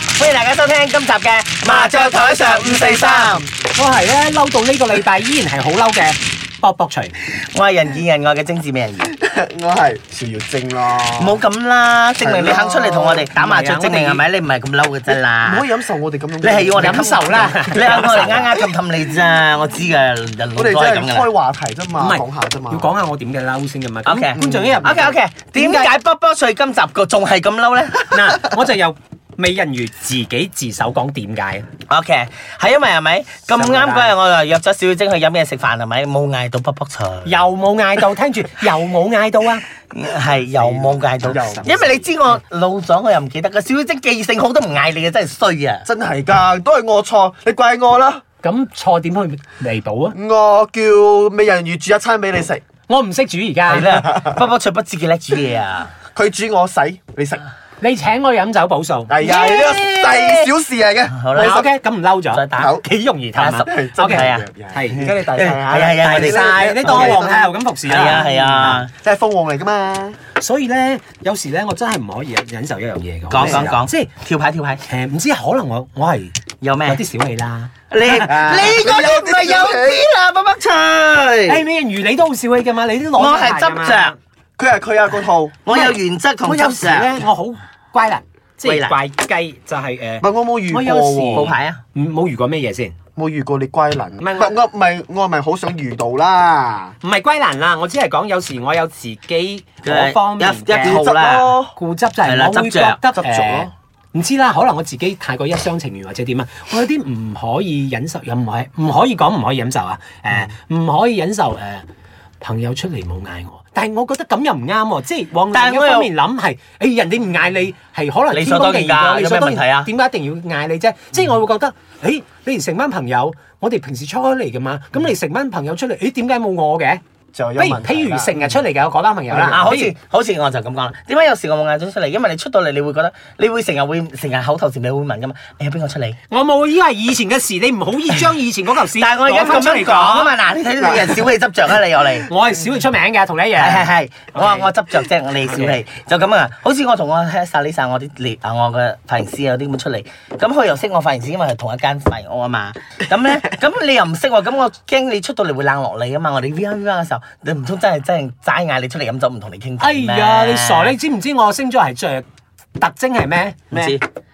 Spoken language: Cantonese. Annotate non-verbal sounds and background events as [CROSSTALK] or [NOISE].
歡迎大家收聽今集嘅麻雀台上五四三。我係咧嬲到呢個禮拜依然係好嬲嘅卜卜脆。我係人見人愛嘅精緻美人魚。 [LAUGHS] 我係小妖精咯。唔好咁啦，證明你肯出嚟同我哋打麻係雀，啊證明係咪你唔係咁嬲嘅啫啦唔。可以忍受我哋咁樣。你係要我哋忍受啦你係我哋啱啱氹氹你咋，我知噶，人老我都哋係真咁係噶開啦。話題啫嘛，講下啫嘛。要講下我點嘅嬲先嘅嘛。咁 OK，觀眾一入嚟 OK OK，點解卜卜脆今集個仲係咁 [LAUGHS] 嬲咧？嗱，我就由美人魚自己自首講點解。 OK，係因為係咪咁啱嗰日我就約咗小晶去飲嘢食飯係咪？冇嗌到卜卜脆，又冇嗌到，聽住又冇嗌到啊！係又冇嗌到又，因為你知我老咗，我又唔記得個小晶記性好都唔嗌你嘅，真係衰 [LAUGHS] 啊！真係㗎，都係我錯，你怪我啦。咁錯點去彌補啊？我叫美人魚煮一餐俾你食，我唔識煮而係家，啦，卜卜脆不知幾叻煮嘢啊！佢煮我洗，你食。係你請我飲酒補數。啊，呢個細小事嚟嘅。好啦你食 OK，咁唔嬲再咗，打好幾容易氹啊打十 OK，係啊係而家你大晒下，係啊係啊大晒，你當我皇太后咁服侍嗯係啊係啊，即係鳳凰嚟㗎嘛。所以咧，有時咧，我真係唔可以忍受一樣嘢嘅。講講講，即係跳牌跳牌，誒，唔知可能我我係有咩有？啲小氣啦。你 [LAUGHS] 你嗰啲唔係有啲啦，卜卜誒，脆。美人魚你都好小氣㗎嘛，你都攞我真係牌㗎嘛執着，佢係佢有個套，唔我有原則同我有執時着。咧，我好乖啦，即乖係啦怪雞就係誒，係我冇遇過我有時冇喎，牌啊！唔冇遇過咩嘢先？冇遇過你乖能。唔唔係係我唔係我咪好想遇到啦。唔係歸難啦，我只係講有時我有自己嗰方面一一嘅套啦固執，就係啦係我會執著覺得執著誒咯唔知啦，可能我自己太過一廂情願或者點啊，我有啲唔可以忍受，又唔係唔可以講唔可以忍受啊，誒嗯唔可以忍受誒朋友出嚟冇嗌我，但係我覺得咁又唔啱喎，即係往但係另一我又方面諗係，誒人哋唔嗌你係可能理所當然天公㗎地義㗎有咩問題啊點解一定要嗌你啫？即係我會覺得，誒你哋成班朋友，我哋平時初開嚟㗎嘛，咁你成班朋友出嚟，誒點解冇我嘅？就有譬如問題譬如啦成日出嚟嘅嗰班朋友啦，啊，好譬似如好似我就咁講啦。點解有時我冇嗌咗出嚟？因為你出到嚟，你會覺得你會成日會成日口頭禪，你會問噶嘛？你有邊個出嚟？我冇，依個係以前嘅事，你唔好以將以前嗰 [LAUGHS] 嚿事但係我而家攞返咁出嚟樣講啊嘛，嗱，你睇到你人小氣執着啊，[LAUGHS] 你又嚟。我係小氣出名嘅，同你一樣。係係係，我話 OK 我執着啫，我哋小氣就咁啊！[LAUGHS] 好似我同我 hair 曬呢曬我啲列啊，我嘅髮型師有啲咁出嚟，咁佢又識我髮型師，因為係同一間髮型屋啊嘛。咁咧，咁你又唔識喎，咁我驚你出到嚟會冷落你啊嘛！我哋 V R V R 嘅時候，你唔通真係真係齋嗌你出嚟飲酒唔同你傾偈哎咩呀，你傻！你知唔知我星座係着特徵係咩？唔知